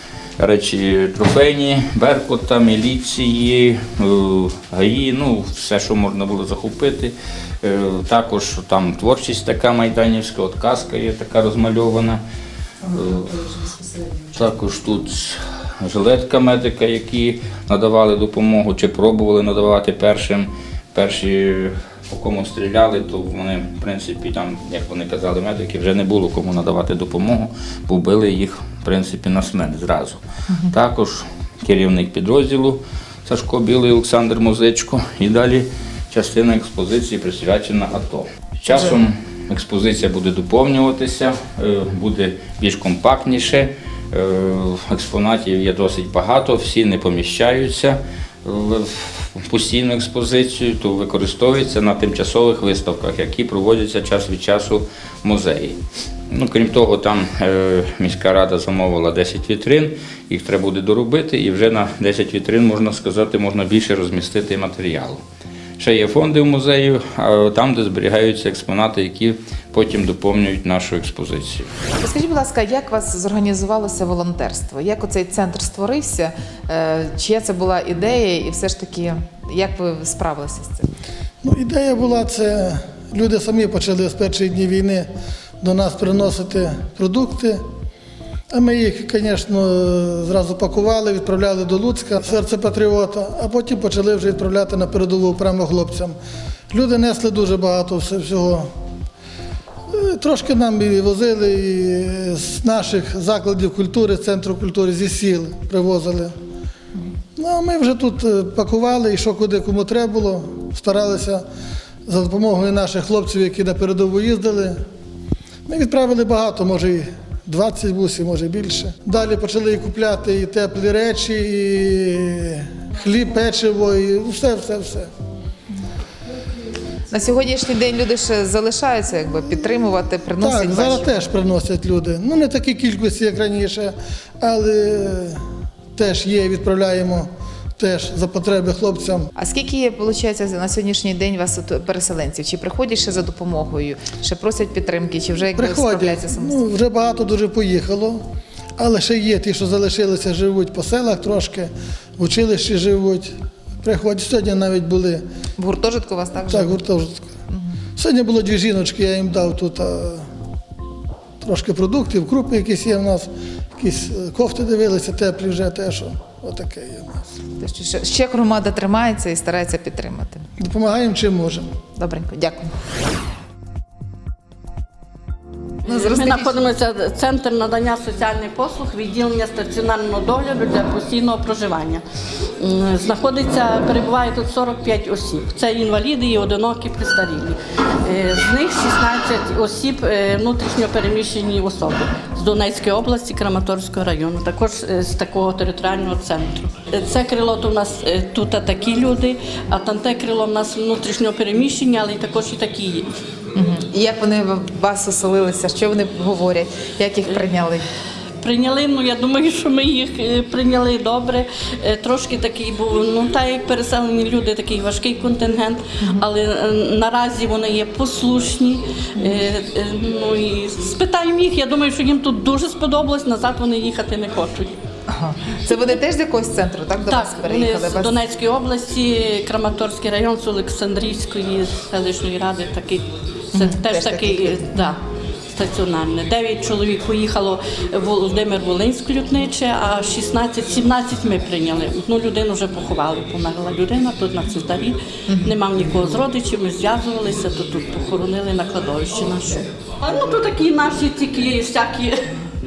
речі трофейні, Беркута, міліції, е, ГАІ, ну, все, що можна було захопити. Е, також там творчість така майданівська, от казка є така розмальована. Е, також тут жилетка медика, які надавали допомогу чи пробували надавати першим. Перші, по кому стріляли, то вони, в принципі, там, як вони казали, медики, вже не було кому надавати допомогу, бо били їх, в принципі, на смерть зразу. Також керівник підрозділу Сашко Білий Олександр Музичко. І далі частина експозиції присвячена АТО. Часом експозиція буде доповнюватися, е, буде більш компактніше. Е, Експонатів є досить багато, всі не поміщаються в постійну експозицію, то використовується на тимчасових виставках, які проводяться час від часу в музеї. Ну, крім того, там е, міська рада замовила 10 вітрин, їх треба буде доробити, і вже на 10 вітрин, можна сказати, можна більше розмістити матеріалу. Ще є фонди в музею, а там, де зберігаються експонати, які потім доповнюють нашу експозицію. Розкажіть, будь ласка, як у вас зорганізувалося волонтерство? Як оцей центр створився? Е, Чия це була ідея, і все ж таки, як ви справилися з цим? Ну, ідея була це. Люди самі почали з перших днів війни до нас приносити продукти. А ми їх, звісно, зразу пакували, відправляли до Луцька, серце патріота, а потім почали вже відправляти на передову прямо хлопцям. Люди несли дуже багато всього. Е, Трошки нам і возили і з наших закладів культури, центру культури, зі сіл привозили. Ну, а ми вже тут е, пакували і що куди кому треба було, старалися за допомогою наших хлопців, які на передову їздили. Ми відправили багато, може і 20 бусів, може більше. Далі почали і купляти і теплі речі, і хліб, печиво, і все, все, все. На сьогоднішній день люди ще залишаються, якби підтримувати, приносять Так, зараз ваші- теж приносять люди. Ну, не такі кількості, як раніше, але теж є, відправляємо теж за потреби хлопцям. А скільки є, виходить, на сьогоднішній день у вас переселенців? Чи приходять ще за допомогою, ще просять підтримки, чи вже Приходять. справляються самостійно? Ну, вже багато дуже поїхало, але ще є ті, що залишилися, живуть по селах трошки, в училищі живуть. Приходять. Сьогодні навіть були В гуртожитку у вас так так, же? гуртожитку. Сьогодні було дві жіночки, я їм дав тут а, трошки продуктів, крупи якісь є в нас, якісь е, кофти дивилися, теплі вже те, що отаке є в нас. Що ще, ще громада тримається і старається підтримати. Допомагаємо чим можемо. Добренько, дякую. Ми знаходимося в центр надання соціальних послуг, відділення стаціонарного догляду для постійного проживання. Знаходиться, перебуває тут 45 осіб. Це інваліди і одинокі престарілі. Е, З них 16 осіб е, внутрішньо переміщені особи з Донецької області, Краматорського району, також е, з такого територіального центру. Це крило то в нас тут такі люди, а там те крило в нас внутрішньо переміщені, але також і такі є. І як вони вас оселилися? Що вони говорять? Як їх прийняли? Прийняли, ну я думаю, що ми їх е, прийняли добре. Е, Трошки такий був, ну так як переселені люди, такий важкий контингент, але е, наразі вони є послушні. Ну і спитаємо їх. Я думаю, що їм тут дуже сподобалось, назад вони їхати не хочуть. Ага. Це вони теж з якогось центру, так? До так, вас вони переїхали? з Вас- Донецької області, Краматорський район, з Олександрійської селищної ради, такий. Це Мгм, теж теж такий, да. стаціонарне. Дев'ять чоловік поїхало Володимир Волинськ лютниче, а 16-17 ми прийняли. Одну людину вже поховали. Померла людина тут на цвинтарі. Не мав нікого з родичів, ми зв'язувалися, то тут похоронили на кладовищі наше. А ну то такі наші тільки всякі